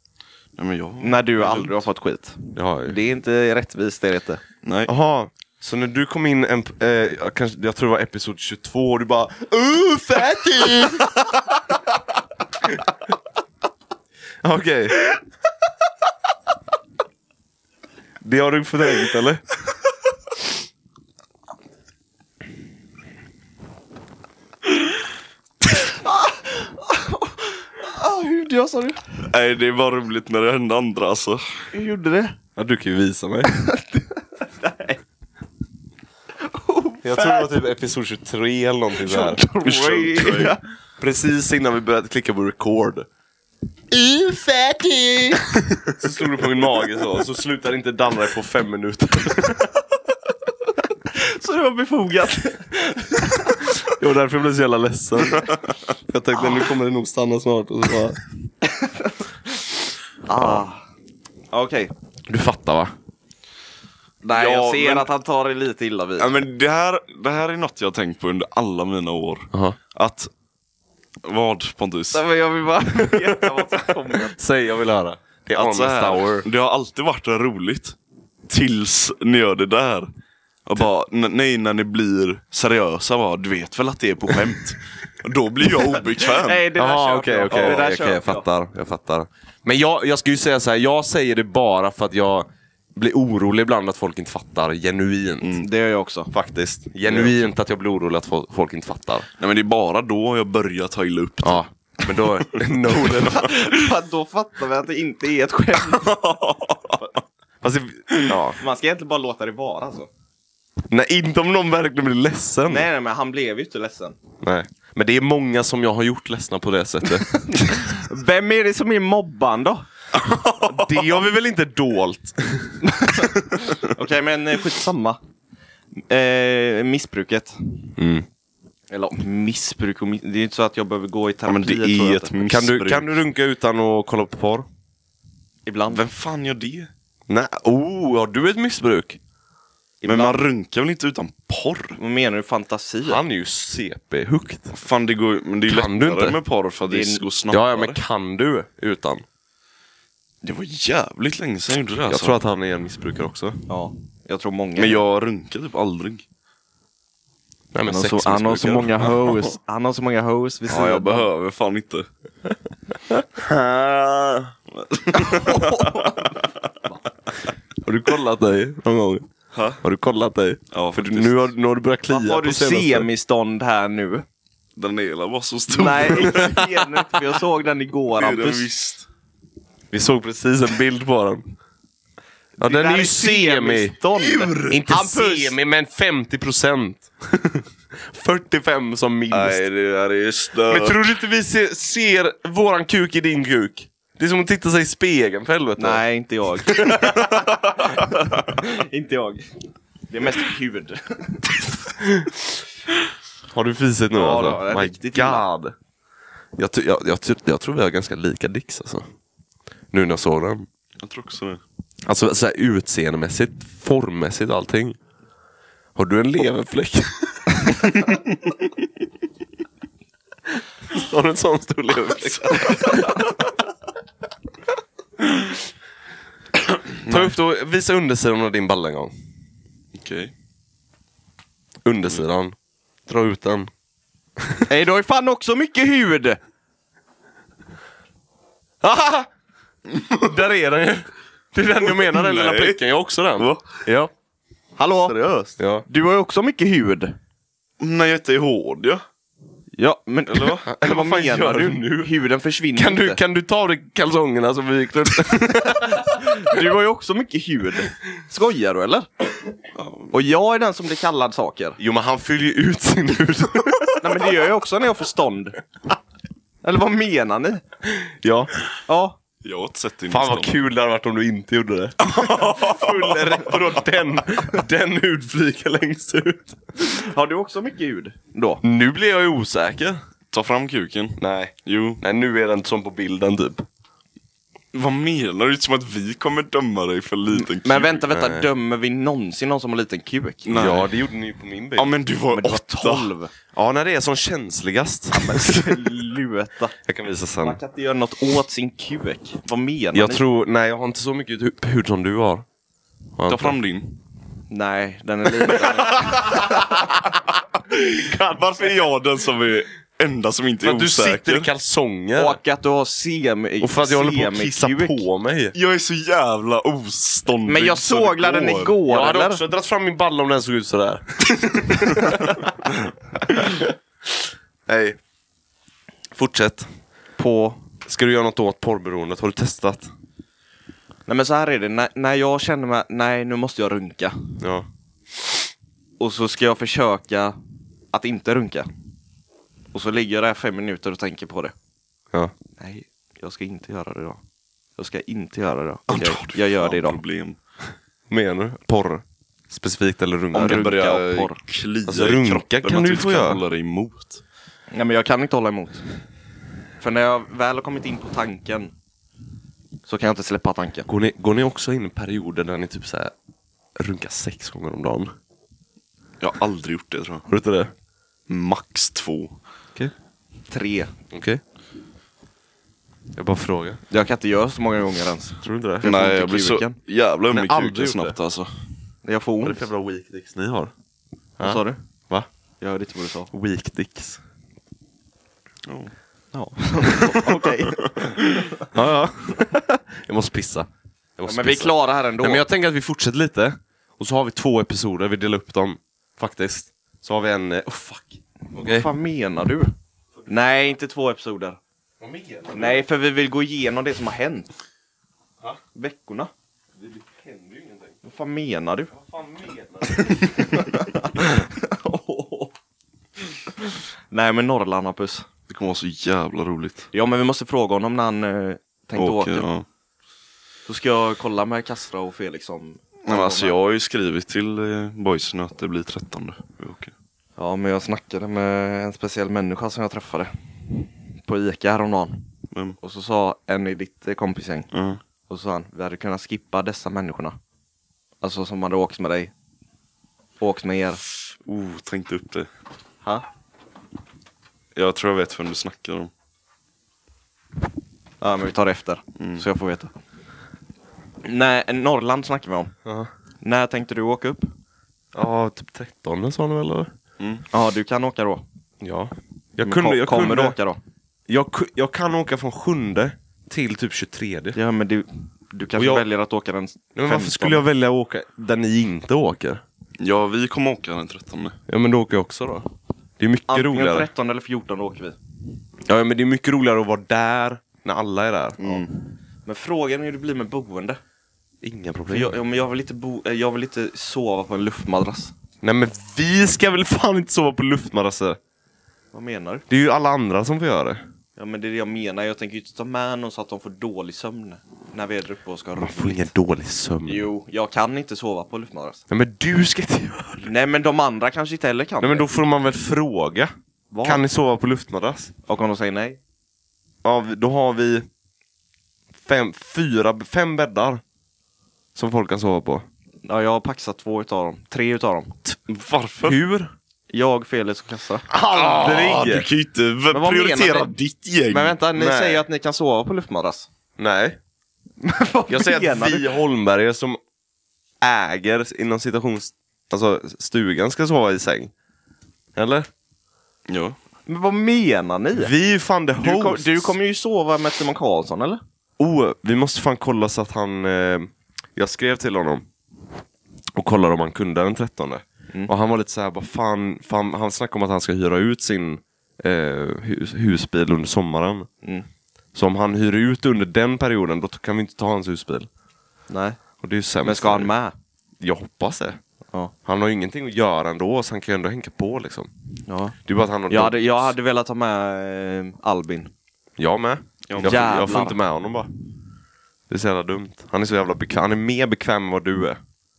Nej men jag... När du aldrig har fått skit. Det har jag ju. Det är inte rättvist, det är det inte. Nej. Jaha, så när du kom in, en, eh, jag kanske, jag tror det var episod 22, och du bara Ooh, fatty! Okej. Det har du förträngt eller? Ah, hur jag sa du? Nej det var roligt när det hände andra alltså. Hur gjorde det? Ja, du kan ju visa mig. Jag tror det var typ episod 23 eller någonting så här. Precis innan vi började klicka på record. Ooh, fatty! Så slog du på min mage så, så slutade inte dallra på fem minuter. Så det var befogat. Det var därför jag blev så jävla ledsen. Jag tänkte nu kommer det nog stanna snart. Och så bara... Ah. Okej. Du fattar va? Nej, Ja, jag ser men- att han tar det lite illa vid. Ja, men det, här, det här är något jag har tänkt på under alla mina år. Aha. Att... Vad Pontus? Nej, men jag vill bara veta vad som kommer. Säg, jag vill höra. Det är Att så honest hour. här, det har alltid varit roligt. Tills ni gör det där. Och bara, n- nej när ni blir seriösa va, du vet väl att det är på skämt? Då blir jag obekväm. Nej, det där Jaha, köper okej, jag. okej. det där okej, köper jag fattar. Jag fattar. Men jag, jag ska ju säga så här, jag säger det bara för att jag blir orolig ibland att folk inte fattar genuint. Det gör jag också. Faktiskt. Genuint att jag blir orolig att fo- folk inte fattar. nej men det är bara då jag börjar ta illa upp det. Ja, men då... no, Då fattar vi att det inte är ett skämt. alltså, ja. Man ska egentligen bara låta det vara så. Nej, inte om någon verkligen blir ledsen. Nej, nej, men han blev ju inte ledsen. Nej. Men det är många som jag har gjort ledsna på det sättet. Vem är det som är mobban då? det har vi väl inte dolt? Okej, men eh, skitsamma. Eh, missbruket. Eller missbruk och miss... Det är ju inte så att jag behöver gå i Ja, terapi. men det tror jag är inte. ett missbruk. Mm, Kan du, kan du runka utan att kolla på porr? Ibland. Vem fan gör det? Nej. Oh, har du ett missbruk? Men Ibland. man runkar väl inte utan porr? Vad menar du? Fantasi? Han är ju CP-hukt. Fan det går men det är ju Kan lättare du inte? med porr för att det, Det är- går snabbare. Ja, ja, men kan du utan? Det var jävligt länge sedan jag gjorde det Jag alltså. tror att han är en missbrukare också. Ja, jag tror många. Men jag runkar typ aldrig. Nej, men han, har så, han har så många hoes. Han har så många hoes vid Ja, sidan. jag behöver fan inte. Har du kollat dig någon gång? Ha? Har du kollat dig? Ja, För du, faktiskt. nu, har, nu har du börjat klia Varför har på du senaste. semistånd här nu? Den hela var så stor. Nej, inte senut, för jag såg den igår. det är den Hampus. visst. Vi såg precis en bild på den. Ja, den där är ju semi. semistånd. Inte Hampus! semi, men 50 procent. 45 som minst. Nej, det där är stört. Men tror du inte vi ser, ser våran kuk i din kuk? Det är som att titta sig i spegeln för helvete. Nej, inte jag. inte jag. Det är mest hud. Har du fisit nu Ja, då, det alltså? är My riktigt illa. god. Jag, ty- jag, jag, ty- jag tror vi har ganska lika dicks alltså. Nu när jag såg den. Jag tror också det. Alltså så här, utseendemässigt, formmässigt och allting. Har du en leverfläck? har du en sån stor leverfläck? Ta upp då, visa undersidan av din balla en gång. Okej. Undersidan. Dra ut den. Nej, du har ju fan också mycket hud! Haha! Där är den ju! Det är den jag menar, den lilla Nej. pricken. Jag har också den. Ja. Hallå? Seriöst? ja. Du har ju också mycket hud. Nej, jag inte är hård ja. Ja, men... Eller vad? Eller vad Vad fan menar gör du? du nu? Huden försvinner Kan du, inte. kan du ta av dig kalsongerna som vi gick runt? Du har ju också mycket hud. Skojar du eller? Och jag är den som blir kallad saker. Jo men han fyller ju ut sin hud. Nej men det gör jag också när jag får stånd. Eller vad menar ni? ja. Ja. Jag har inte sett din Fan vad lista. kul det hade varit om du inte gjorde det. Full rätt och då den, den hudfliken längst ut. Har du också mycket hud? Då? Nu blir jag ju osäker. Ta fram kuken. Nej. Jo. Nej nu är den som på bilden typ. Vad menar du? Det är som att vi kommer döma dig för liten Men vänta, vänta. Nej. Dömer vi någonsin någon som har liten kuk? Nej. Ja, det gjorde ni ju på min bil. Ja men du var Men det var åtta. 12. Ja, när det är som känsligast. Sluta. Jag kan visa sen. Man kan inte göra något åt sin kuk. Vad menar Jag ni? tror, nej jag har inte så mycket hu- hud som du har. Har jag Ta inte. fram din. Nej, den är liten. Varför är jag den som är enda som inte För är att du osäker? sitter i kalsonger. Och att du har semi Och för att jag håller på att kissa semikuk. på mig. Jag är så jävla oståndig Men jag så det såglade den går. igår, Jag hade eller? också dragit fram min balla om den såg ut sådär. Nej. Fortsätt. På... Ska du göra något åt porrberoendet? Har du testat? Nej men så här är det, när, när jag känner mig, nej nu måste jag runka. Ja. Och så ska jag försöka att inte runka. Och så ligger jag där fem minuter och tänker på det. Ja. Nej, jag ska inte göra det idag. Jag ska inte göra det idag. Ja, Okej, då har du jag gör fan det idag. Problem. Menar du? Porr? Specifikt eller runka? Om Jag du- Runka börjar och porr. klia Alltså, i runka kroppen kan att du du ju inte få kan göra. hålla dig emot. Nej men jag kan inte hålla emot. För när jag väl har kommit in på tanken så kan jag inte släppa tanken. Går ni, går ni också in i perioder där ni typ såhär runkar sex gånger om dagen? Jag har aldrig gjort det tror jag. Har du inte det? Max två. Okej. Tre. Okej. Jag bara frågar. Jag kan inte göra så många gånger ens. Tror du inte det? får ont Nej i jag blir så kuken. jävla öm Nej, i aldrig kuken gjort snabbt alltså. Jag får Vad är ont. det för jävla weak dicks ni har? Vad sa du? Va? Jag hörde inte vad du sa. Weak dicks. Ja. Okej. Ja, ja. jag måste pissa. Jag måste Men vi är pissa. klara här ändå. Nej, men jag tänker att vi fortsätter lite. Och så har vi två episoder, vi delar upp dem. Faktiskt. Så har vi en... eh, Oh fuck. Okej. Vad fan menar du? Nej, inte två episoder. Vad menar Nej, för vi vill gå igenom det som har hänt. Va? Veckorna. du? Det händer ju ingenting. Vad fan menar du? Vad fan menar Nej, men Norrland, Hampus. Det kommer vara så jävla roligt. Ja, men vi måste fråga honom när han eh, tänkte Åker, åka. ja. Då ska jag kolla med Kastra och Felix om... Nej, men alltså jag har ju skrivit till eh, boysen att det blir trettonde. Vi åker. Ja, men jag snackade med en speciell människa som jag träffade. På Ica häromdagen. Vem? Och så sa en i ditt eh, kompisgäng. Ja. Och så sa han, vi hade kunnat skippa dessa människorna. Alltså som hade åkt med dig. Åkt med er. Oh, tänkte upp det. Ha? Jag tror jag vet vem du snackar om. Ja, men vi tar det efter. Mm. Så jag får veta. Nej, Norrland snackar vi om. Ja. När tänkte du åka upp? Ja, typ 13 sa han väl eller? Ja, du kan åka då. Ja. Jag Men kunde... ko- Jag kommer kunde, du åka då? Jag, ku- jag kan åka från sjunde till typ 23. Nej, Ja, men du, du kanske Och jag- väljer att åka den men varför skulle jag välja att åka där ni inte åker? Ja, vi kommer åka den trettonde. Ja men då åker jag också då. Det är mycket Antingen roligare. 13 eller 14 åker vi. Ja men det är mycket roligare att vara där när alla är där. Mm. Men frågan är hur det blir med boende. Inga För problem. jag, ja, men jag, vill inte bo, eh, jag vill inte sova på en luftmadrass. Nej men vi ska väl fan inte sova på luftmadrasser. Vad menar du? Det är ju alla andra som får göra det. Ja, men det är det jag menar. Jag tänker ju inte ta med någon så att de får dålig sömn. När vi är där uppe och ska ha Man får roligt. ingen dålig sömn. Jo, jag kan inte sova på luftmadrass. Nej men du ska inte göra det. Nej, men de andra kanske inte heller kan Nej men det. då får man väl fråga. Vad? Kan ni sova på luftmadrass? Och om de säger nej? Ja, vi- då har vi fem, fyra, fem bäddar. Som folk kan sova på. Ja, jag har paxat två utav dem. Tre utav dem. Varför? Hur? Jag, Felix och Kassa. Aldrig! Ah, du kan ju inte v- vad menar prioritera ni? ditt gäng. Men vänta, ni Nej. säger ju att ni kan sova på luftmadrass. Nej. Vad Jag säger menar att du? vi Holmbergare som äger, inom citations... Alltså stugan ska sova i säng. Eller? Ja. Men vad menar ni? Vi är ju fan the host. Du, kom, du kommer ju sova med Simon Karlsson, eller? Oh, vi måste fan kolla så att han... Eh, jag skrev till honom och kollade om han kunde den 13. Mm. Och han var lite så här, bara fan, fan, han snackade om att han ska hyra ut sin eh, hus, husbil under sommaren. Mm. Så om han hyr ut under den perioden, då kan vi inte ta hans husbil. Nej. Och det är ju sämst. Men ska han med? Jag hoppas det. Ja. Han har ju ingenting att göra ändå, så han kan ju ändå hänga på liksom. ja. Det är bara att han har... Jag, hade, jag hade velat ha med eh, Albin. Jag med. Jag, får, Jävlar. jag får inte med honom bara. Det är så jävla dumt. Han är så jävla bekväm. Han är mer bekväm än vad du är.